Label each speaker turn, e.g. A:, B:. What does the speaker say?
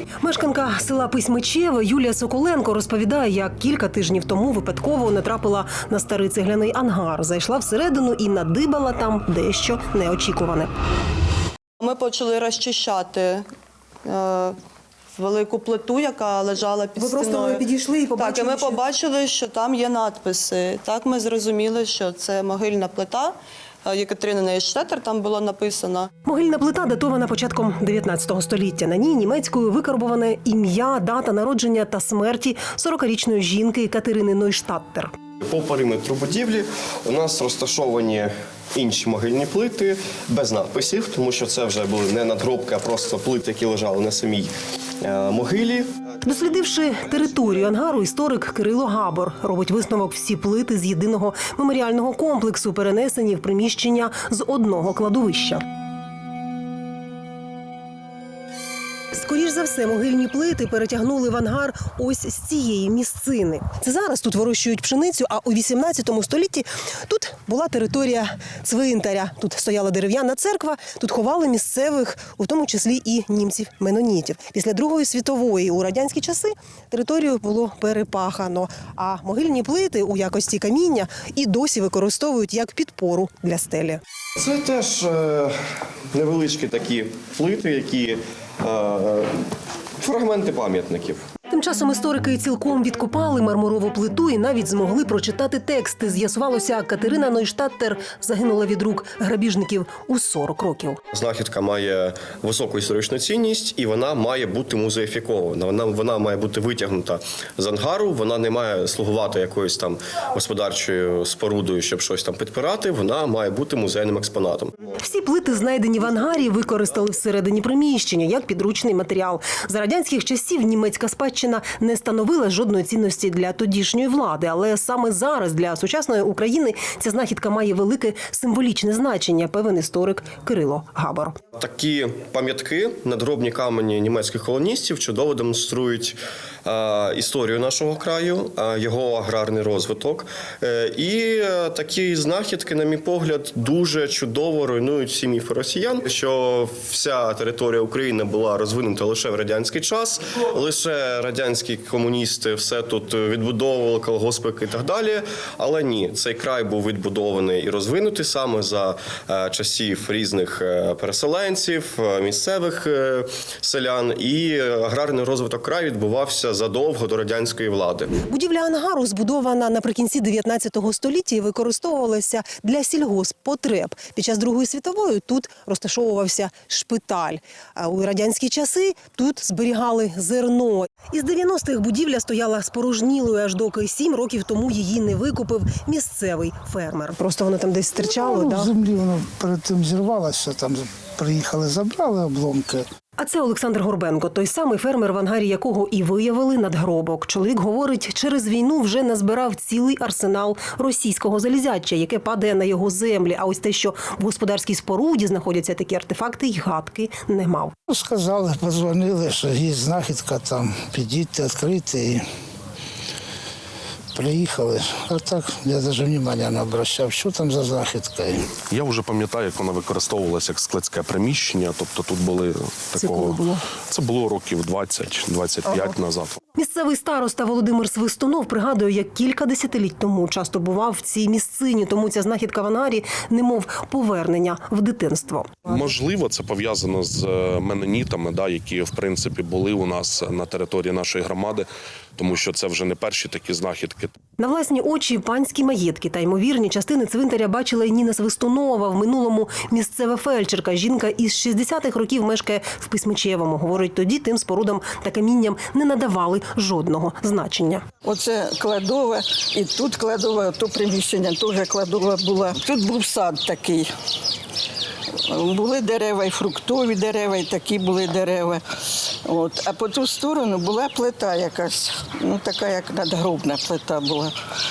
A: Мешканка села Письмичеве Юлія Соколенко розповідає, як кілька тижнів тому випадково натрапила на старий цегляний ангар, зайшла всередину і надибала там дещо неочікуване.
B: Ми почали розчищати е, велику плиту, яка лежала під
A: Ви просто
B: стіною.
A: підійшли і побачили,
B: Так, і ми
A: що-
B: побачили, що там є надписи. Так, ми зрозуміли, що це могильна плита. е, Єкатерини Нейштетер, там було написано.
A: Могильна плита датована початком 19 століття. На ній німецькою викарбоване ім'я, дата народження та смерті 40-річної жінки Катерини Нойштаттер.
C: По периметру будівлі у нас розташовані інші могильні плити без надписів, тому що це вже були не надгробки, а просто плити, які лежали на самій е, могилі.
A: Дослідивши територію ангару, історик Кирило Габор робить висновок всі плити з єдиного меморіального комплексу, перенесені в приміщення з одного кладовища. За все, могильні плити перетягнули в ангар ось з цієї місцини. Це зараз тут вирощують пшеницю, а у 18 столітті тут була територія цвинтаря. Тут стояла дерев'яна церква, тут ховали місцевих, у тому числі і німців-менонітів. Після Другої світової у радянські часи територію було перепахано, а могильні плити у якості каміння і досі використовують як підпору для стелі.
C: Це теж е, невеличкі такі плити, які фрагменти пам'ятників.
A: Часом історики цілком відкопали мармурову плиту і навіть змогли прочитати тексти. З'ясувалося, Катерина Нойштаттер загинула від рук грабіжників у 40 років.
C: Знахідка має високу історичну цінність і вона має бути музеїфікована. Вона, вона має бути витягнута з ангару. Вона не має слугувати якоюсь там господарчою спорудою, щоб щось там підпирати. Вона має бути музейним експонатом.
A: Всі плити, знайдені в ангарі, використали всередині приміщення як підручний матеріал. За радянських часів німецька спадщина не становила жодної цінності для тодішньої влади, але саме зараз для сучасної України ця знахідка має велике символічне значення. Певен історик Кирило Габор.
C: Такі пам'ятки, надгробні камені німецьких колоністів чудово демонструють історію нашого краю, е, його аграрний розвиток. Е, і е, такі знахідки, на мій погляд, дуже чудово руйнують всі міфи росіян, що вся територія України була розвинута лише в радянський час, лише радянські комуністи все тут відбудовували колгоспики і так далі. Але ні, цей край був відбудований і розвинутий саме за е, часів різних е, переселенців, е, місцевих е, селян, і аграрний розвиток краю відбувався задовго до радянської влади.
A: Будівля ангару збудована наприкінці 19 століття і використовувалася для сільгосппотреб. Під час Другої світової тут розташовувався шпиталь. А у радянські часи тут зберігали зерно. Із 90-х будівля стояла спорожнілою, аж доки сім років тому її не викупив місцевий фермер. Просто воно там десь стирчало.
D: Ну,
A: да?
D: Землі воно перед тим зірвалося, там приїхали, забрали обломки.
A: А це Олександр Горбенко, той самий фермер, в ангарі якого і виявили надгробок. Чоловік говорить, через війну вже назбирав цілий арсенал російського залізяча, яке падає на його землі. А ось те, що в господарській споруді знаходяться такі артефакти, й гадки не мав.
D: Ну, Сказали, подзвонили, що є знахідка там, підійти, відкрити. І приїхали. А так я навіть внимання не обращав, що там за знахідка.
E: Я вже пам'ятаю, як вона використовувалася як складське приміщення. Тобто тут були такого
A: коли було?
E: це було років 20-25 назад.
A: Місцевий староста Володимир Свистунов пригадує, як кілька десятиліть тому часто бував в цій місцині, тому ця знахідка в ангарі немов повернення в дитинство.
E: Можливо, це пов'язано з е, менонітами, да, які в принципі були у нас на території нашої громади, тому що це вже не перші такі знахідки.
A: На власні очі панські маєтки та ймовірні частини цвинтаря бачила і Ніна Свистунова. В минулому місцева фельдшерка. Жінка із 60-х років мешкає в Письмичевому. Говорить, тоді тим спорудам та камінням не надавали жодного значення.
F: Оце кладова, і тут кладова, то приміщення теж кладова була. Тут був сад такий. Були дерева, і фруктові дерева, і такі були дерева. От. А по ту сторону була плита якась, ну така як надгробна плита була.